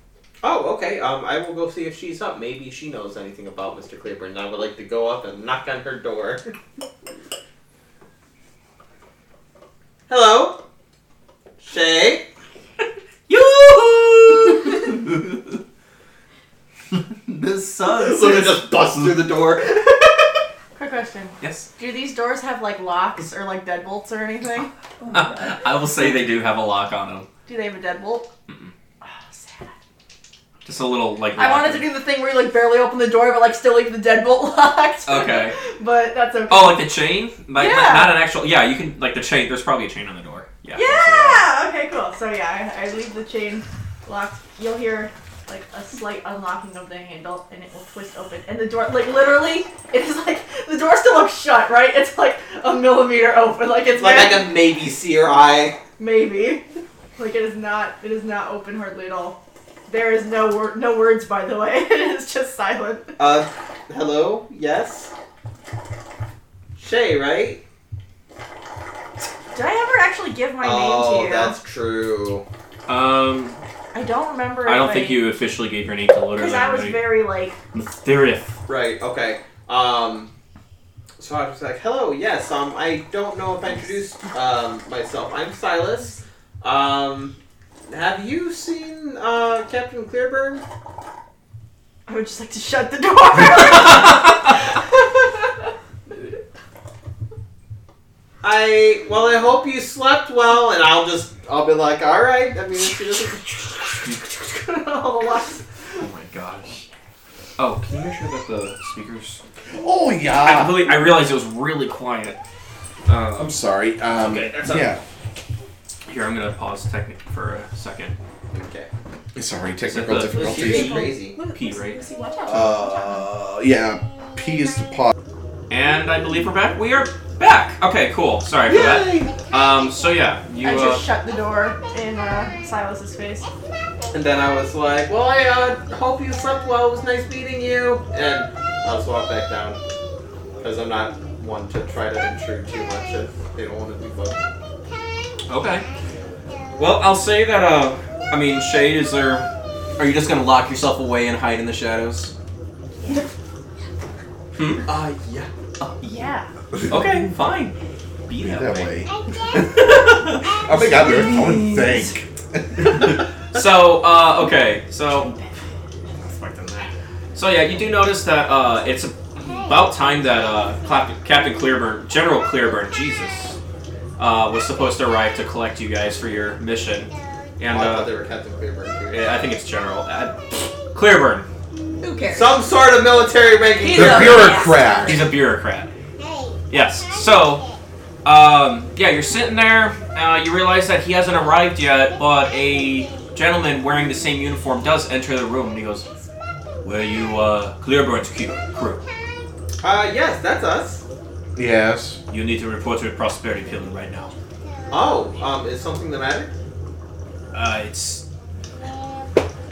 Oh, okay. Um, I will go see if she's up. Maybe she knows anything about Mr. Clearburn. I would like to go up and knock on her door. Hello? Shay? Yoo-hoo! this sucks. Someone just busts through the door. Quick question: yes, Do these doors have like locks or like deadbolts or anything? Oh my God. I will say they do have a lock on them. Do they have a deadbolt? Mm-mm. Oh, sad. Just a little like. I wanted to locker. do the thing where you like barely open the door, but like still leave the deadbolt locked. Okay. but that's okay. Oh, like the chain? Like, Yeah. like, not an actual. Yeah, you can like the chain. There's probably a chain on the door. Yeah. Yeah. Okay. Cool. So yeah, I, I leave the chain locked. You'll hear like a slight unlocking of the handle, and it will twist open, and the door like literally, it is like the door still looks shut, right? It's like a millimeter open, like it's Like I very- can maybe see her eye. maybe, like it is not, it is not open hardly at all. There is no word, no words by the way. it is just silent. Uh, hello? Yes? Shay, right? Did I ever actually give my name to oh, you? that's true. Um, I don't remember. I if don't think you officially gave your name to Loder. Because I was very like, Mysterious. Right, okay. Um, so I was like, hello, yes, um, I don't know if I introduced um, myself. I'm Silas. Um, have you seen uh, Captain Clearburn? I would just like to shut the Oh door. I, well, I hope you slept well, and I'll just, I'll be like, alright. I mean, she doesn't. All the locks. Oh my gosh. Oh, can you make sure that the speakers? Oh I yeah. completely. I realized it was really quiet. Um, I'm sorry. Um, Okay, that's yeah. Here, I'm gonna pause technic for a second. Okay. Sorry, technical Is it the- She's being difficulties. crazy. Look, P, Lucy, right? Lucy, watch out. Uh, yeah. P is to pause. And I believe we're back. We are back. Okay, cool. Sorry for that. Um, so yeah, you. I Uh, just shut the door in uh, Silas's face. And then I was like, well, I uh, hope you slept well. It was nice meeting you. And I'll just walk back down. Because I'm not one to try to intrude too much if they don't want to be close. okay. Well, I'll say that. Uh, I mean, Shay, is there? Are you just gonna lock yourself away and hide in the shadows? Hmm? Uh, yeah. Yeah. Okay, fine. Be that, That way. way. I I think I'm doing. I would think. so, uh, okay, so. So yeah, you do notice that uh, it's about time that uh, Clap- Captain Clearburn, General Clearburn, Jesus, uh, was supposed to arrive to collect you guys for your mission. And oh, I thought uh, they were Captain Clearburn too. yeah, I think it's General uh, Clearburn. Who cares? Some sort of military ranking. He's The a- bureaucrat. He's a bureaucrat. Hey. Yes. So, um, yeah, you're sitting there. Uh, you realize that he hasn't arrived yet, but a gentleman wearing the same uniform does enter the room, and he goes, "Where you, uh, Clearburn's cu- crew? Uh, yes, that's us. Yes. You need to report to the Prosperity Pillar right now. Oh, um, is something the matter? Uh, it's